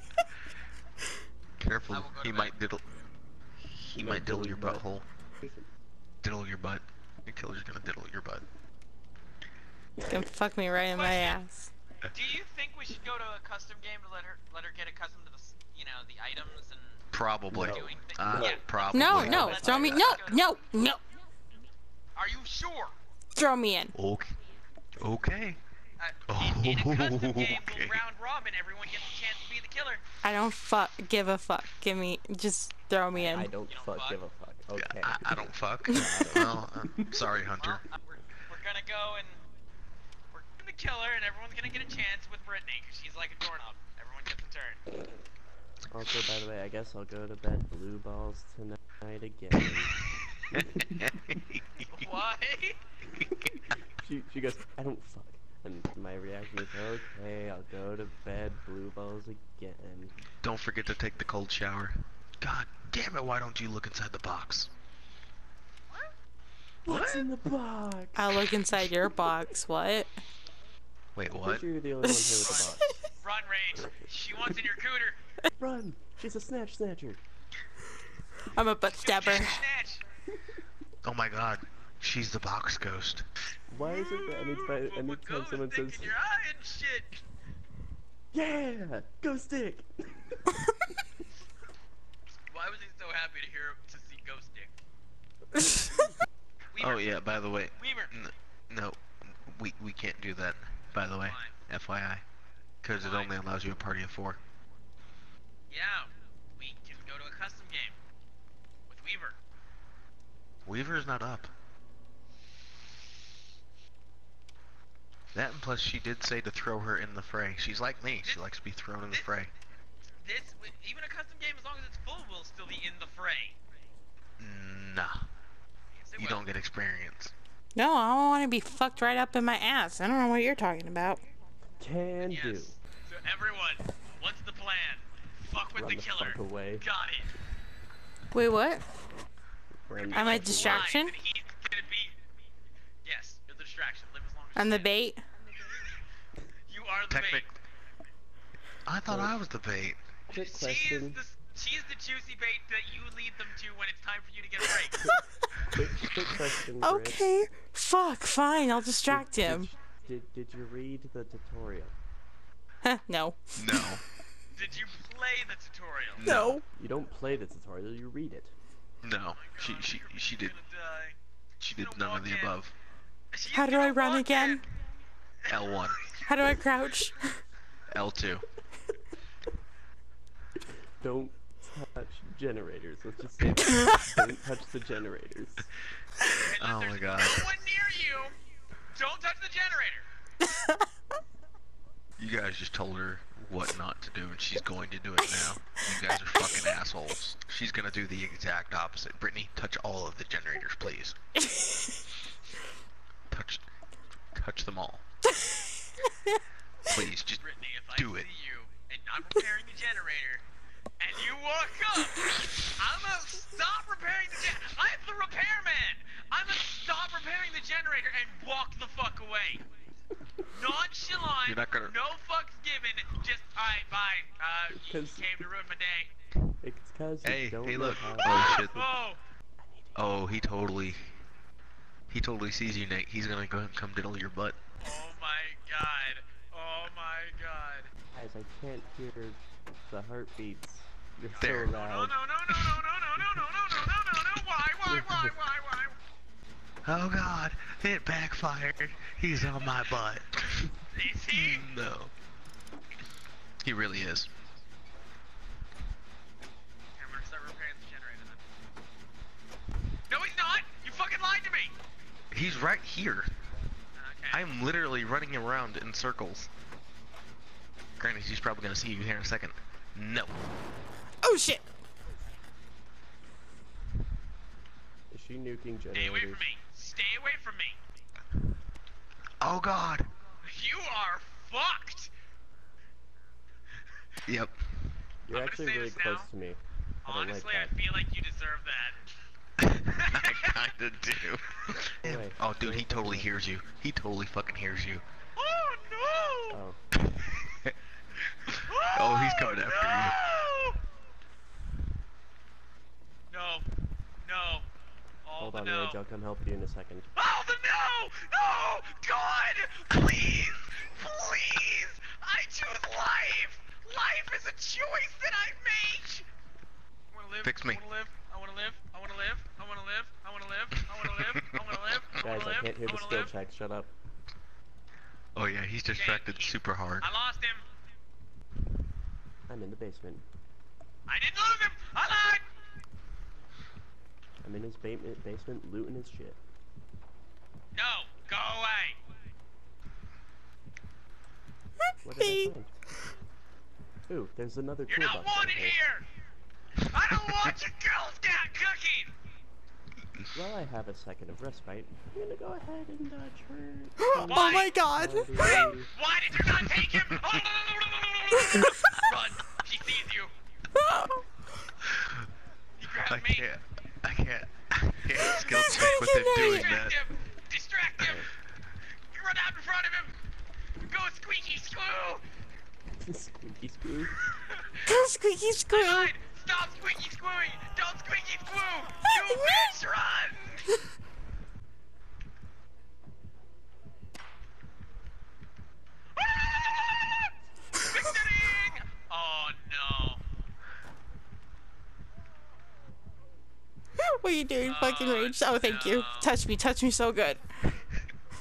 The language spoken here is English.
Careful, I will go he might diddle. He might diddle your butt. butthole. Diddle your butt. Your killer's gonna diddle your butt. He's gonna fuck me right in my ass. Do you think we should go to a custom game to let her let her get accustomed to the you know the items and Probably. No. doing things? Uh, yeah. probably. No, no, throw me. that. No, no, no. Are you sure? Throw me in. Okay. Okay. Uh, in, in a custom game, Okay. round robin. Everyone gets a chance to be the killer. I don't fuck. Give a fuck. Give me. Just throw me in. I don't You don't fuck fuck? give a fuck. Okay. I, I don't fuck. well, I'm sorry, Hunter. Well, uh, we're, we're gonna go and we're gonna kill her, and everyone's gonna get a chance with Brittany because she's like a doorknob. Everyone gets a turn. Also, by the way, I guess I'll go to bed blue balls tonight again. Why? she, she goes, I don't fuck. And my reaction is, okay, I'll go to bed blue balls again. Don't forget to take the cold shower. God damn it, why don't you look inside the box? What? What's in the box? I'll look inside your box. What? Wait, what? you're the only one here with the box. Run, Rage. She wants in your cooter. Run! She's a snatch snatcher. I'm a butt stabber. get snatched. Oh my god. She's the box ghost. Why is it that anytime, Ooh, anytime someone dick says, in your eye and shit. yeah, Ghost stick? Why was he so happy to hear to see Ghost Dick? Weaver, Oh yeah, by the way. Weaver. No, we we can't do that, by the way. FYI. Because it only allows you a party of four. Yeah, we can go to a custom game with Weaver. Weaver's not up. That and plus she did say to throw her in the fray. She's like me, she likes to be thrown in the fray. This, even a custom game, as long as it's full, will still be in the fray. Nah, Yes, you will. don't get experience. No, I don't want to be fucked right up in my ass. I don't know what you're talking about. Can Yes. do. So everyone, what's the plan? Fuck with Run the the killer. fuck away. Got it. Wait, what? Run Am I the fuck away. distraction? And he's gonna be. Yes, you're the distraction. Live as long as I'm you the can. bait. You are the Technic. bait. I thought I was the bait. Quick She is question. the she is the juicy bait that you lead them to when it's time for you to get a break. Quick, quick question, Britt. Okay. Fuck. Fine. I'll distract Did- him. Did, did you read the tutorial? Huh, no. No. Did you play the tutorial? No. You don't play the tutorial, you read it. No. Oh she God, she you're she did gonna she did gonna none of the in. above. She's How do I run again? in. L1, How do I crouch? L2. Don't touch generators. Let's just say don't touch the generators. Oh my God. No one near you. Don't touch the generator. You guys just told her what not to do, and she's going to do it now. You guys are fucking assholes. She's gonna do the exact opposite. Brittany, touch all of the generators, please. touch, touch them all. Please, just Brittany, if I do see it. you and I'm repairing the generator, and you walk up, I'm gonna stop repairing the gen. I'm the repairman. I'm gonna stop repairing the generator and walk the fuck away. Nonchalant. You're not gonna- No fucks given. Just alright, bye. Uh, you 'Cause- came to ruin my day. It's cause you Hey, don't hey, know look. how Oh, shit. Oh, Oh, he totally, he totally sees you, Nate. He's gonna go and come diddle your butt. oh my god. Oh my god. Guys, I can't hear the heartbeats. They're There. so No, no, loud. no, no, no, no, no, no, no, no, no, no, no, no. Why, why, why, why, why? Oh God, it backfired. He's on my butt. Is he? No. He really is. I'm gonna start repairing the generator then. No, he's not! You fucking lied to me! He's right here. Okay. I'm literally running around in circles. Granted, she's probably gonna see you here in a second. No. Oh shit. Is she nuking generators? Stay away from me! Stay away from me! Oh God. You are fucked! Yep. You're I'm actually really close now. to me. I don't Honestly, like I feel like you deserve that. I kinda do. Wait, oh, dude, he totally wait. hears you. He totally fucking hears you. Oh no! Oh. Oh, he's coming after you. No! No! All Hold on, no. Rage. I'll come help you in a second. Oh, the no! No! God! Please! Please! I choose life! Life is a choice that I make! Wanna live. Fix me. I wanna live. I wanna live. I wanna live. I wanna live. I wanna live. I wanna live. I wanna live. I Guys, wanna I live. can't hear the skill check. Shut up. Oh yeah, he's distracted he- super hard. I lost him. I'm in the basement. I didn't lose him. I lied. I'm in his ba basement looting his shit. No, go away. What did I find? Ooh, there's another You're toolbox. not wanted here. here. I don't want your Girl Scout cookies. While I have a second of respite, I'm gonna go ahead and uh, turn. Oh my god. Party- Why did you not take him? Run. She sees you. He I grabbed me. can't. I can't. I can't skill check with him doing married. that. Distract him. Distract him. You run out in front of him. Go squeaky screw. Squeaky screw. Go squeaky screw. You bitch, run. Oh no. What are you doing, fucking Oh, rage? Oh, thank you. Touch me, touch me so good. Uh,